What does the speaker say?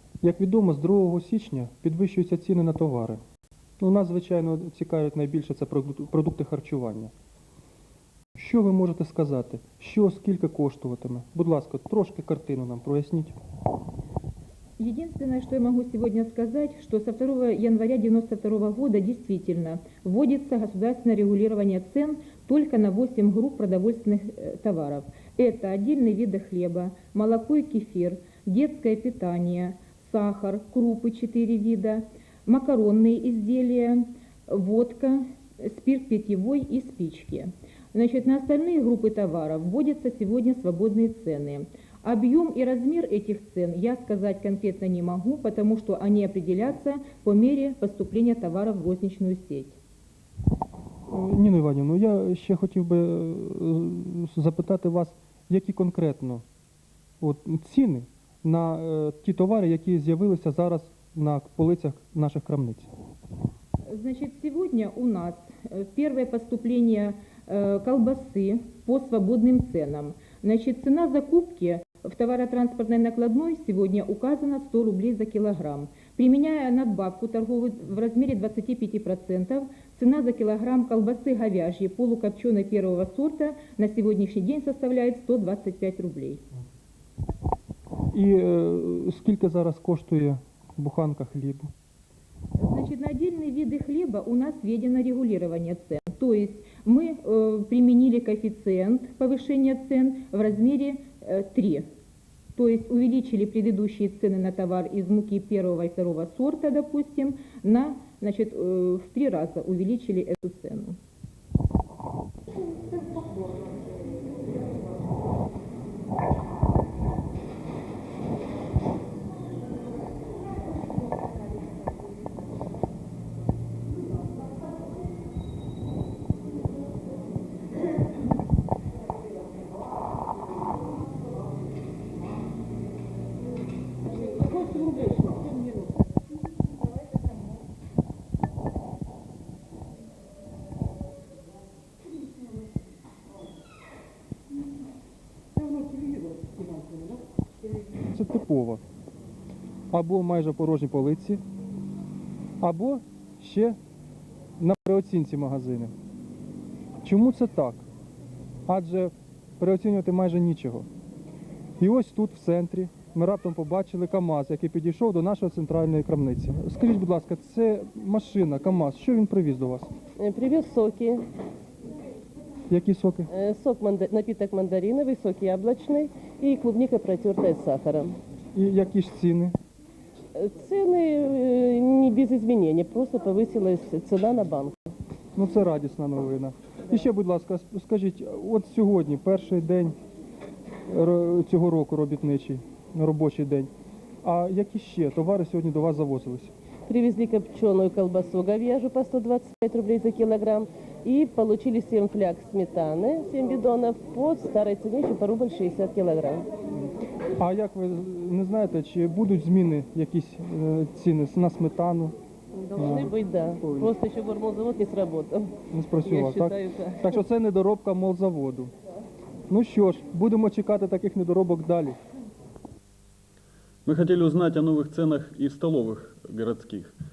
як відомо, с 2 січня підвищуються ціни на товари. Ну, у нас, звичайно, цікавить найбільше це продукти харчування. Що ви можете сказати? Що скільки коштуватиме? Будь ласка, трошки картину нам проясніть. Единственное, что я могу сегодня сказать, что со 2 января 1992 года действительно вводится государственное регулирование цен только на 8 групп продовольственных э, товаров. Это отдельные виды хлеба, молоко и кефир, детское питание, сахар, крупы 4 вида, макаронные изделия, водка, спирт питьевой и спички. Значит, на остальные группы товаров вводятся сегодня свободные цены. Объем и размер этих цен я сказать конкретно не могу, потому что они определятся по мере поступления товаров в розничную сеть. Э, Ніна Іванівна, ну я ще хотів би э, запитати вас, які конкретно от, ціни на е, ті товари, які з'явилися зараз на полицях наших крамниць? Значит, сегодня у нас э, поступлення. поступление Э, колбасы по свободным ценам. Значит, цена закупки в товаротранспортной накладной сегодня указана 100 рублей за килограмм. Применяя надбавку торговую в размере 25%, цена за килограмм колбасы говяжьей полукопченой первого сорта на сегодняшний день составляет 125 рублей. И э, е, скільки зараз коштует буханка хлеба? Значит, на отдельные виды хлеба у нас введено регулирование цен. То есть мы э, применили коэффициент повышения цен в размере э, 3. То есть увеличили предыдущие цены на товар из муки первого и второго сорта, допустим, на, значит, э, в три раза увеличили эту цену. Це типово. Або майже порожні полиці, або ще на переоцінці магазини. Чому це так? Адже переоцінювати майже нічого. І ось тут, в центрі, ми раптом побачили КАМАЗ, який підійшов до нашої центральної крамниці. Скажіть, будь ласка, це машина КАМАЗ. Що він привіз до вас? Е, привіз соки. Які соки? Е, сок мандар... напіток мандариновий, сок яблучний і клубніка протертая з сахаром. І які ж ціни? Е, ціни не без змінення, просто повисилась ціна на банку. Ну це радісна новина. Да. І ще, будь ласка, скажіть, от сьогодні перший день цього року робітничий на робочий день. А які ще товари сьогодні до вас завозились? Привезли копченую колбасу говяжью по 125 рублей за кілограм і отримали 7 фляг сметани, 7 бідонів по старій ціні, еще по рубль 60 килограмм. А як ви не знаєте, чи будуть зміни якісь е, ціни на сметану? Должны быть, да. Ой. Просто еще гормонзавод не сработал. Не Я так? так. Так що це недоробка молзаводу. Ну що ж, будемо чекати таких недоробок далі. Мы хотели узнать о новых ценах и в столовых городских.